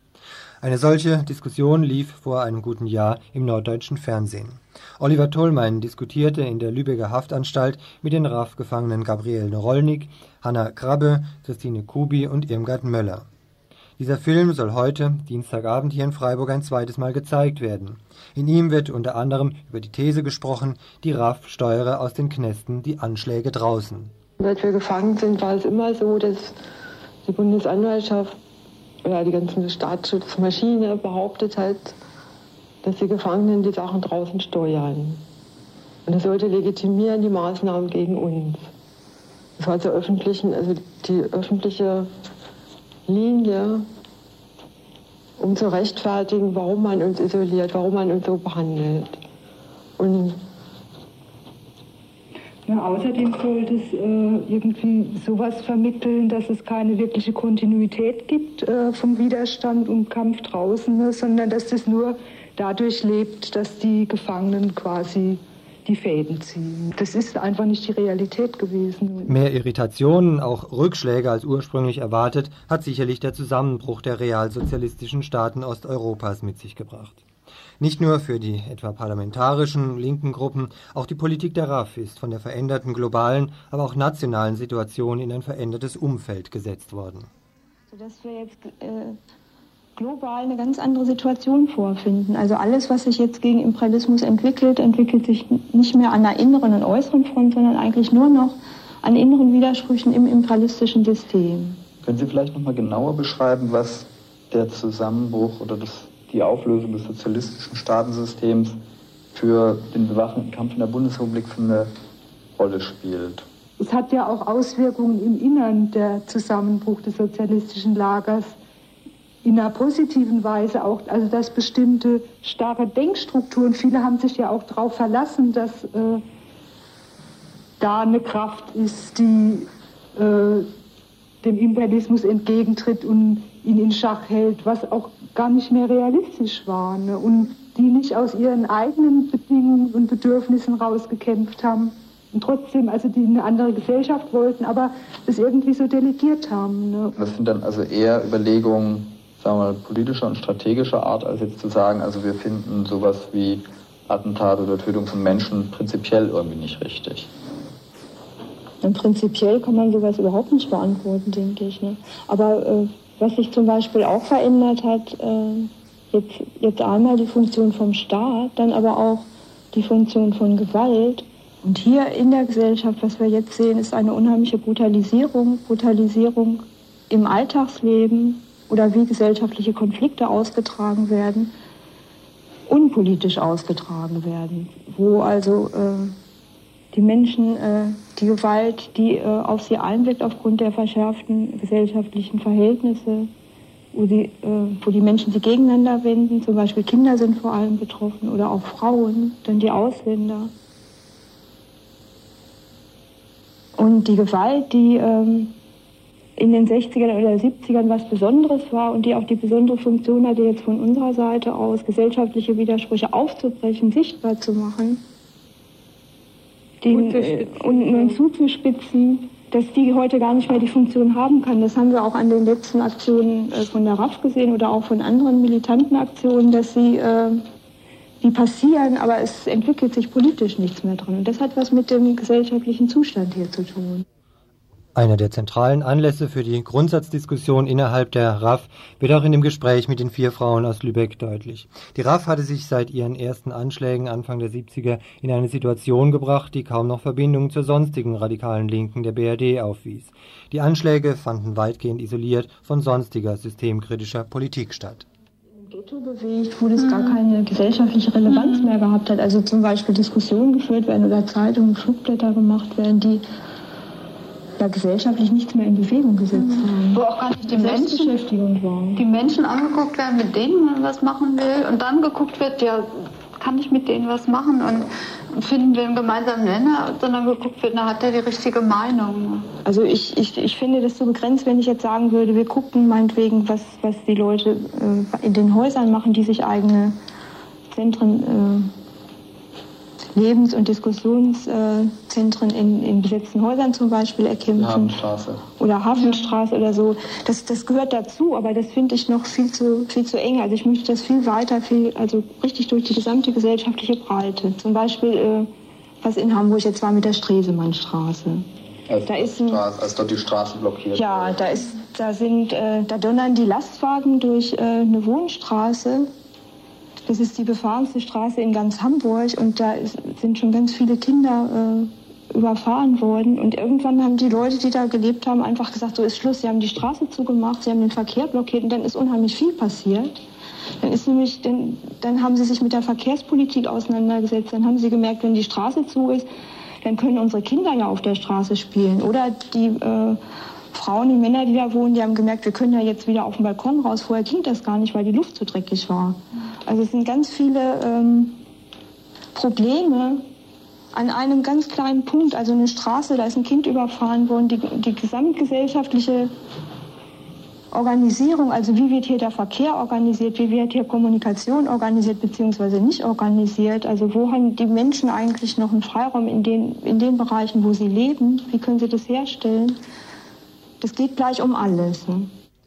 Eine solche Diskussion lief vor einem guten Jahr im norddeutschen Fernsehen. Oliver Tollmein diskutierte in der Lübecker Haftanstalt mit den RAF-Gefangenen Gabriel Norolnik, Hanna Krabbe, Christine Kubi und Irmgard Möller. Dieser Film soll heute, Dienstagabend hier in Freiburg, ein zweites Mal gezeigt werden. In ihm wird unter anderem über die These gesprochen, die RAF steuere aus den Knästen die Anschläge draußen. Seit wir gefangen sind, war es immer so, dass die Bundesanwaltschaft oder die ganze Staatsschutzmaschine behauptet hat, dass die Gefangenen die Sachen draußen steuern. Und das sollte legitimieren die Maßnahmen gegen uns. Das war zur öffentlichen, also die öffentliche Linie, um zu rechtfertigen, warum man uns isoliert, warum man uns so behandelt. Und ja, außerdem sollte es äh, irgendwie sowas vermitteln, dass es keine wirkliche Kontinuität gibt äh, vom Widerstand und Kampf draußen, ne, sondern dass das nur dadurch lebt, dass die Gefangenen quasi die Fäden ziehen. Das ist einfach nicht die Realität gewesen. Mehr Irritationen, auch Rückschläge als ursprünglich erwartet, hat sicherlich der Zusammenbruch der realsozialistischen Staaten Osteuropas mit sich gebracht. Nicht nur für die etwa parlamentarischen linken Gruppen, auch die Politik der RAF ist von der veränderten globalen, aber auch nationalen Situation in ein verändertes Umfeld gesetzt worden. Sodass wir jetzt äh, global eine ganz andere Situation vorfinden. Also alles, was sich jetzt gegen Imperialismus entwickelt, entwickelt sich nicht mehr an der inneren und äußeren Front, sondern eigentlich nur noch an inneren Widersprüchen im imperialistischen System. Können Sie vielleicht noch mal genauer beschreiben, was der Zusammenbruch oder das, die Auflösung des sozialistischen Staatensystems für den bewaffneten Kampf in der Bundesrepublik für eine Rolle spielt? Es hat ja auch Auswirkungen im Innern der Zusammenbruch des sozialistischen Lagers in einer positiven Weise auch, also dass bestimmte starre Denkstrukturen, viele haben sich ja auch darauf verlassen, dass äh, da eine Kraft ist, die äh, dem Imperialismus entgegentritt und ihn in Schach hält, was auch gar nicht mehr realistisch war. Ne? Und die nicht aus ihren eigenen Bedingungen und Bedürfnissen rausgekämpft haben und trotzdem, also die eine andere Gesellschaft wollten, aber es irgendwie so delegiert haben. Ne? Das sind dann also eher Überlegungen, sagen wir politischer und strategischer Art, als jetzt zu sagen, also wir finden sowas wie Attentat oder Tötung von Menschen prinzipiell irgendwie nicht richtig. Und prinzipiell kann man sowas überhaupt nicht beantworten, denke ich. Ne? Aber äh, was sich zum Beispiel auch verändert hat, äh, jetzt, jetzt einmal die Funktion vom Staat, dann aber auch die Funktion von Gewalt. Und hier in der Gesellschaft, was wir jetzt sehen, ist eine unheimliche Brutalisierung, Brutalisierung im Alltagsleben, oder wie gesellschaftliche Konflikte ausgetragen werden, unpolitisch ausgetragen werden, wo also äh, die Menschen äh, die Gewalt, die äh, auf sie einwirkt aufgrund der verschärften gesellschaftlichen Verhältnisse, wo die, äh, wo die Menschen sich gegeneinander wenden, zum Beispiel Kinder sind vor allem betroffen oder auch Frauen, dann die Ausländer. Und die Gewalt, die ähm, in den 60ern oder 70ern was Besonderes war und die auch die besondere Funktion hatte, jetzt von unserer Seite aus gesellschaftliche Widersprüche aufzubrechen, sichtbar zu machen den, äh, und nun zuzuspitzen, dass die heute gar nicht mehr die Funktion haben kann. Das haben wir auch an den letzten Aktionen äh, von der RAF gesehen oder auch von anderen militanten Aktionen, dass sie äh, die passieren, aber es entwickelt sich politisch nichts mehr dran. Und das hat was mit dem gesellschaftlichen Zustand hier zu tun. Einer der zentralen Anlässe für die Grundsatzdiskussion innerhalb der RAF wird auch in dem Gespräch mit den vier Frauen aus Lübeck deutlich. Die RAF hatte sich seit ihren ersten Anschlägen Anfang der 70er in eine Situation gebracht, die kaum noch Verbindungen zur sonstigen radikalen Linken der BRD aufwies. Die Anschläge fanden weitgehend isoliert von sonstiger systemkritischer Politik statt. Bewegt, wo das gar keine gesellschaftliche Relevanz mehr gehabt hat. Also zum Beispiel Diskussionen geführt werden oder Zeitungen, Flugblätter gemacht werden, die ja gesellschaftlich nichts mehr in Bewegung gesetzt mhm. Wo auch gar nicht die Menschen, die Menschen angeguckt werden, mit denen man was machen will und dann geguckt wird, ja, kann ich mit denen was machen und finden wir einen gemeinsamen Nenner, sondern geguckt wird, na, hat der die richtige Meinung. Also ich, ich, ich finde das so begrenzt, wenn ich jetzt sagen würde, wir gucken meinetwegen, was, was die Leute äh, in den Häusern machen, die sich eigene Zentren äh, Lebens- und Diskussionszentren in, in besetzten Häusern zum Beispiel erkämpfen. Hafenstraße. Oder Hafenstraße oder so. Das, das gehört dazu, aber das finde ich noch viel zu, viel zu eng. Also ich möchte das viel weiter, viel, also richtig durch die gesamte gesellschaftliche Breite. Zum Beispiel, äh, was in Hamburg jetzt war mit der Stresemannstraße. Als, da ist ein, Straße, als dort die Straße blockiert Ja, da, ist, da, sind, äh, da donnern die Lastwagen durch äh, eine Wohnstraße. Das ist die befahrenste Straße in ganz Hamburg und da ist, sind schon ganz viele Kinder äh, überfahren worden. Und irgendwann haben die Leute, die da gelebt haben, einfach gesagt, so ist Schluss. Sie haben die Straße zugemacht, sie haben den Verkehr blockiert und dann ist unheimlich viel passiert. Dann ist nämlich, dann, dann haben sie sich mit der Verkehrspolitik auseinandergesetzt. Dann haben sie gemerkt, wenn die Straße zu ist, dann können unsere Kinder ja auf der Straße spielen. Oder die äh, Frauen und Männer, die da wohnen, die haben gemerkt, wir können ja jetzt wieder auf den Balkon raus. Vorher ging das gar nicht, weil die Luft zu dreckig war. Also es sind ganz viele ähm, Probleme an einem ganz kleinen Punkt. Also eine Straße, da ist ein Kind überfahren worden. Die, die gesamtgesellschaftliche Organisierung, also wie wird hier der Verkehr organisiert, wie wird hier Kommunikation organisiert beziehungsweise nicht organisiert, also wo haben die Menschen eigentlich noch einen Freiraum in den, in den Bereichen, wo sie leben, wie können sie das herstellen? Das geht gleich um alles. Ne?